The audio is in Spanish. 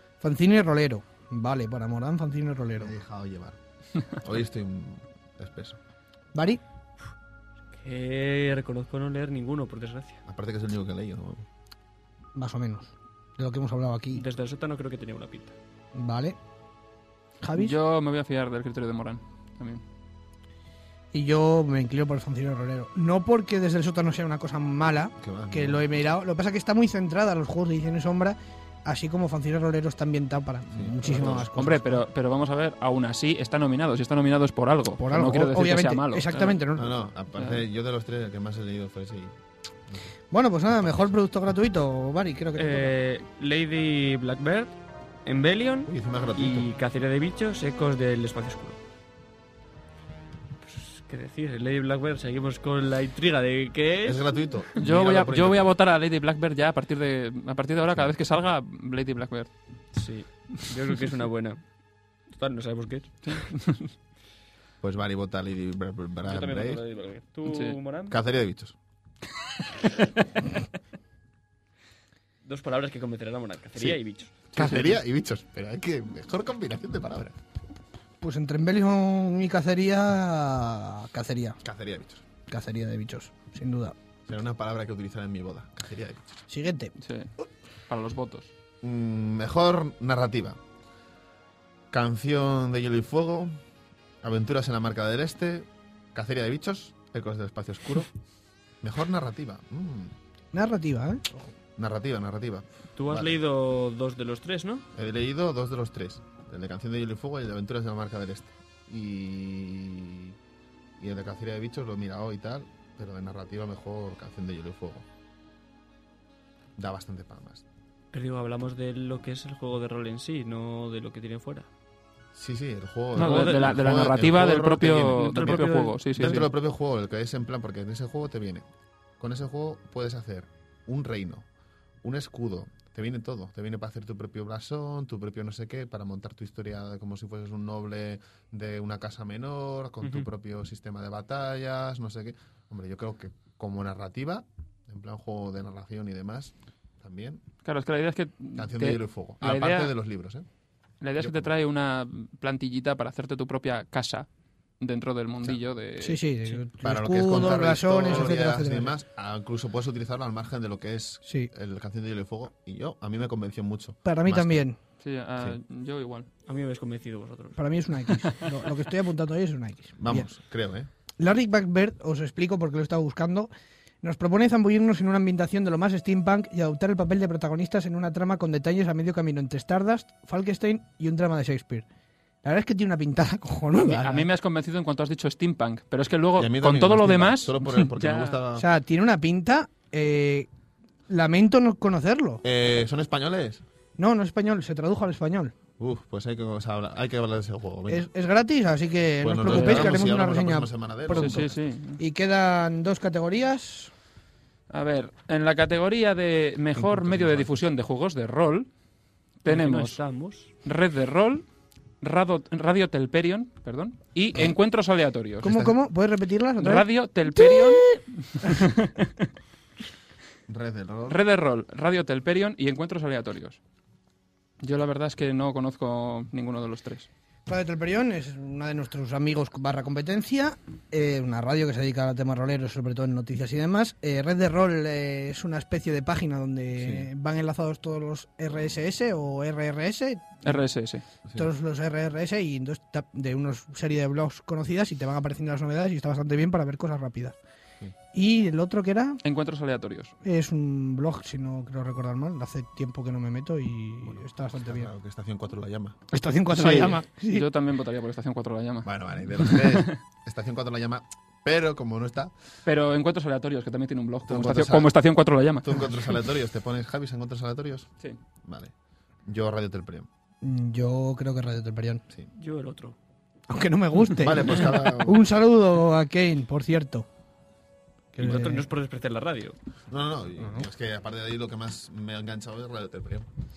Fanzine rolero. Vale, para Morán, fanzine rolero. Me he dejado llevar. Hoy estoy mm, espeso. ¿Bari? Que reconozco no leer ninguno, por desgracia. Aparte que es el único que he leído. ¿no? Más o menos. De lo que hemos hablado aquí. Desde el sótano creo que tenía una pinta. Vale. Javis. yo me voy a fiar del criterio de Morán. También. Y yo me inclino por el fanzine rolero. No porque desde el sótano sea una cosa mala, ¿Qué más? que lo he mirado. Lo que pasa es que está muy centrada en los juegos de edición y sombra, así como fanzine rolero está ambientado para muchísimas para más cosas. Hombre, pero, pero vamos a ver, aún así está nominado. Si está nominado es por algo. por Que algo, No quiero decir obviamente. que sea malo. Exactamente, ¿no? No, no. Aparte, yo de los tres, el que más he leído fue ese. y- Bueno, pues nada, mejor producto gratuito, Bari, creo que te toca. Eh, Lady Blackbird, Embellion Uy, encima es gratuito. y Cacería de Bichos, Ecos del Espacio Oscuro. Pues, ¿Qué decir? Lady Blackbird, seguimos con la intriga de qué Es es. gratuito. Yo voy, a, Míralo por yo voy a internet. votar a Lady Blackbird ya a partir de a partir de ahora, cada vez que salga Lady Blackbird. Sí, yo creo que es una buena. Total, no sabemos qué es. Pues vale, vota Lady Bra- Bra- Bra- Brace. Lady Blackbird. ¿Tú, Sí. Morán? Cacería de bichos. Dos palabras que convencerán a Morán. Cacería Sí. y bichos. Cacería y bichos. Pero hay que. Mejor combinación de palabras. Pues entre Embellion y cacería. Cacería. Cacería de bichos. Cacería de bichos, sin duda. Será una palabra que utilizaré en mi boda. Cacería de bichos. Siguiente. Sí. Para los votos. Mm, mejor narrativa. Canción de Hielo y Fuego. Aventuras en la Marca del Este. Cacería de bichos. Ecos del espacio oscuro. Mejor narrativa. Mm, Narrativa, ¿eh? narrativa, narrativa. Tú has Vale. leído dos de los tres, ¿no? He leído dos de los tres. El de Canción de Hielo y Fuego y el de Aventuras en la Marca del Este. Y... Y el de Cacería de Bichos lo he mirado y tal, pero de narrativa mejor Canción de Hielo y Fuego. Da bastante para más. Pero digo, hablamos de lo que es el juego de rol en sí, no de lo que tiene fuera. Sí, sí, el juego... No, el de, juego- de la, el de la juego- el narrativa juego del de rol que viene. propio, Dentro del del propio propio- juego. Sí, sí, Dentro sí. del propio juego, el que es en plan, porque en ese juego te viene. Con ese juego puedes hacer un reino, un escudo, te viene todo. Te viene para hacer tu propio blasón, tu propio no sé qué, para montar tu historia de como si fueses un noble de una casa menor, con tu Ujú. propio sistema de batallas, no sé qué. Hombre, yo creo que como narrativa, en plan juego de narración y demás, también. Claro, es que la idea es que, Canción que- de Hielo y Fuego. la Aparte idea- de los libros, ¿eh? la idea es que te trae una plantillita para hacerte tu propia casa dentro del mundillo de... Sí, sí. Escudos, Eh, Para lo que es contar blasones, historias etcétera, y etcétera. demás, ah, incluso puedes utilizarlo al margen de lo que es Sí. el canción de Hielo y Fuego y yo, a mí me convenció mucho. Para mí Más que- también. Sí, ah, yo igual. A mí me habéis convencido vosotros. Para mí es una X. lo, lo que estoy apuntando ahí es una X. Bien. Vamos, creo, ¿eh? Larry Blackbird, os explico porque lo he estado buscando, nos propone zambullirnos en una ambientación de lo más steampunk y adoptar el papel de protagonistas en una trama con detalles a medio camino entre Stardust, Falkenstein y un drama de Shakespeare. La verdad es que tiene una pintada cojonuda. ¿eh? A mí me has convencido en cuanto has dicho steampunk, pero es que luego, Y a mí Oh, con también, todo lo Steampunk, demás... Solo por el- porque ya- me gusta. O sea, tiene una pinta... eh, lamento no conocerlo. Eh, ¿Son españoles? No, no es español, se tradujo al español. Uf, pues hay que, o sea, hablar, hay que hablar de ese juego. venga. Es, es gratis, así que Pues no os nos lo preocupéis que esperamos haremos una y hablamos la reseña. próxima semana de él. pronto. Sí, sí, sí. Y quedan dos categorías. A ver, en la categoría de mejor medio de difusión de juegos de No rol, tenemos estamos. Red de Rol, Radio, Radio Telperion, perdón, y Encuentros Aleatorios. ¿Cómo, cómo? ¿Puedes repetirlas? otra vez? Radio Telperion, Red del Rol. Red de Rol, Radio Telperion y Encuentros Aleatorios. Yo la verdad es que no conozco ninguno de los tres. Radio Telperión es una de nuestros amigos barra competencia, eh, una radio que se dedica a temas roleros, sobre todo en noticias y demás. Eh, Red de Rol eh, es una especie de página donde van enlazados todos los RSS o RRS, RSS. todos los RRS y entonces tap- de una serie de blogs conocidas y te van apareciendo las novedades y está bastante bien para ver cosas rápidas. Y el otro que era, Encuentros aleatorios. es un blog, si no creo recordar mal, hace tiempo que no me meto y está bastante Está bien. claro que Estación 4 la llama. Estación 4 Sí, la llama. Sí. Yo también votaría por Estación 4 La Llama. Bueno, vale, de los tres, Estación 4 la llama, pero como no está, Pero Encuentros Aleatorios, que también tiene un blog, como Encuentros estación, como Ale- Estación 4 La Llama. tú encuentros aleatorios, te pones Javis encuentros aleatorios. Sí. Vale. Yo Radio Telprem, Mm, Yo creo que Radio Telperión. sí. Yo el otro. Aunque no me guste. Vale, pues cada... Un saludo a Kane, por cierto. Que Y le- el otro no es por despreciar la radio. No, no, no, es que aparte de ahí lo que más me ha enganchado es Radio Telprem.